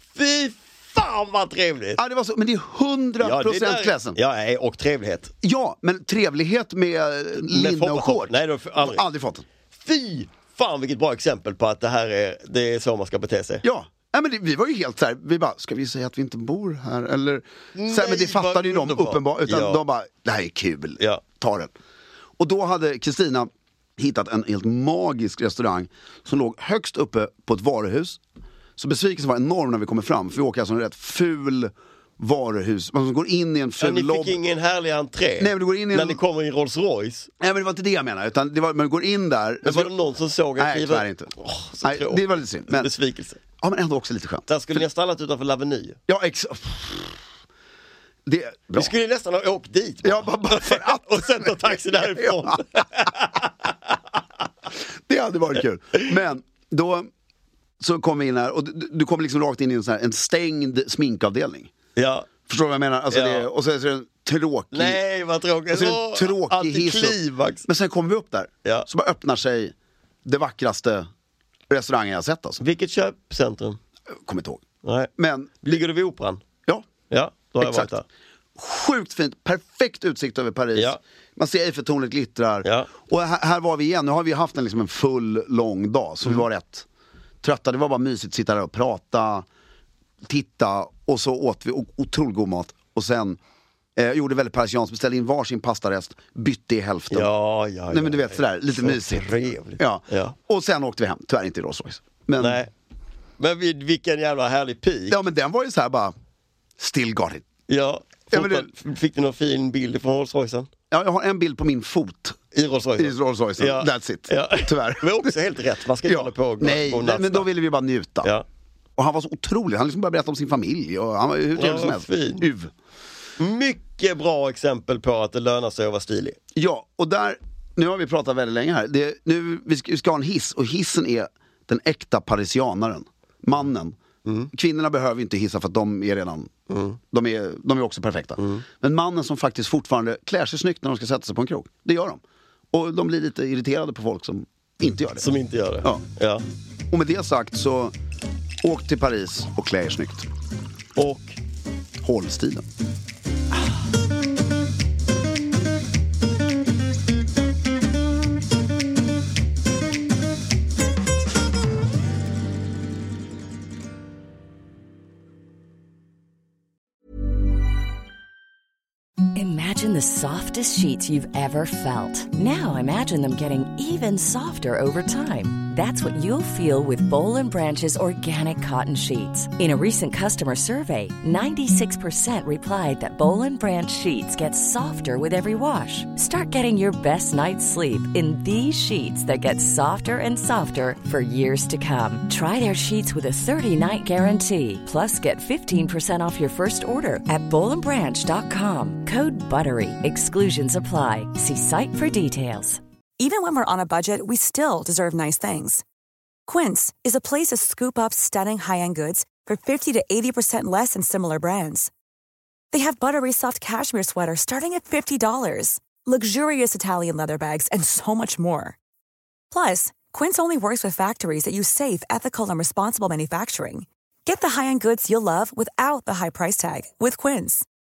Fy fan vad trevligt! Ja, det var så, men det är 100% där- klädseln. Ja. Ja, nej, och trevlighet. men trevlighet med eh, linne och Foppa-topp. shorts. Nej, det har jag aldrig. Aldrig fått. Fy fan vilket bra exempel på att det här är, det är så man ska bete sig. Ja. Nej, men det, vi var ju helt så här, vi bara, ska vi säga att vi inte bor här? Eller, så här, men det Nej, vad fattade ju de underbart. uppenbart, utan Ja. de bara, det här är kul, Ja. ta den. Och då hade Kristina hittat en helt magisk restaurang som låg högst uppe på ett varuhus. Så besvikelsen var enorm när vi kommer fram, för vi åker alltså en rätt ful varuhus, man går in i en Men ful ni fick lobby. ingen härlig entré Nej, men du går in i när en- ni kommer i Rolls Royce. Nej men det var inte det jag menade, utan det var, man går in där. Men var det någon som såg en Nej, skiva? tyvärr inte. Åh, så Nej, tråkigt. det var lite synd. Men, Besvikelse. ja, men ändå också lite skönt. Där skulle ni ha stannat utanför Laveny. Ja, ex... Det är bra. Vi skulle nästan ha åkt dit. Ja, bara- bara för att. och sen ta taxi därifrån. Ja. Det hade varit kul. Men då så kom vi in här och du, du kom liksom rakt in i en, sån här, en stängd sminkavdelning. ja. Förstår du vad jag menar? Alltså Ja. det, och sen så är det en tråkig, Nej, vad tråkigt. och så är Åh, Alltså, det en tråkig hiss. upp. Antiklimax. Men sen kommer vi upp där, Ja. så bara öppnar sig det vackraste restaurangen jag har sett alltså. Vilket köpcentrum? Kommer inte ihåg. Nej. Men, Ligger du vid Operan? ja. Ja, då har Exakt. jag varit där. Sjukt fint, perfekt utsikt över Paris. Ja. Man ser Eiffeltornet glittrar. Ja. Och här, här var vi igen, nu har vi haft en, liksom en full lång dag så Mm. vi var rätt trötta. Det var bara mysigt att sitta där och prata, titta och så åt vi o- otroligt god mat. Och sen eh, gjorde väldigt parisianskt, beställde in varsin pastarest, bytte i hälften. Ja, ja, ja. Nej men du vet sådär, lite Så mysigt. trevligt. Ja. Ja. Och sen åkte vi hem, tyvärr inte i Rolls Royce. Men, Nej. Men vid, vilken jävla härlig pik. Ja men den var ju så här bara, still got it. Ja. Ja, men det- Fotboll- Fick du någon fin bild från Rolls Roycen? Ja, jag har en bild på min fot I Rolls Roycen? I Rolls Roycen, that's it. Tyvärr. Men också helt rätt, man ska inte hålla på och gå- Nej, gå och nej, men då nasta. ville vi bara njuta. Ja. Och han var så otrolig, han liksom började berätta om sin familj och han var hur trevlig Ja, som helst. fin. Uv. Mycket bra exempel på att det lönar sig att vara stilig. Ja, och där, nu har vi pratat väldigt länge här. Det, nu, vi, ska, vi ska ha en hiss och hissen är den äkta parisianaren, mannen. Mm. Kvinnorna behöver inte hissa för att de är redan, de, är, de är också perfekta. Mm. Men mannen som faktiskt fortfarande klär sig snyggt när de ska sätta sig på en krog, det gör de. Och de blir lite irriterade på folk som inte gör det. Som inte gör det. Ja. ja. Och med det sagt så, åk till Paris och klä er snyggt. Och Håll stilen. Imagine the softest sheets you've ever felt. Now imagine them getting even softer over time. That's what you'll feel with Bowl and Branch's organic cotton sheets. In a recent customer survey, 96% replied that Bowl and Branch sheets get softer with every wash. Start getting your best night's sleep in these sheets that get softer and softer for years to come. Try their sheets with a 30-night guarantee. Plus, get 15% off your first order at bowlandbranch.com. Code BUTTERY. Exclusions apply. See site for details. Even when we're on a budget, we still deserve nice things. Quince is a place to scoop up stunning high-end goods for 50 to 80% less than similar brands. They have buttery soft cashmere sweaters starting at $50, luxurious Italian leather bags, and so much more. Plus, Quince only works with factories that use safe, ethical, and responsible manufacturing. Get the high-end goods you'll love without the high price tag with Quince.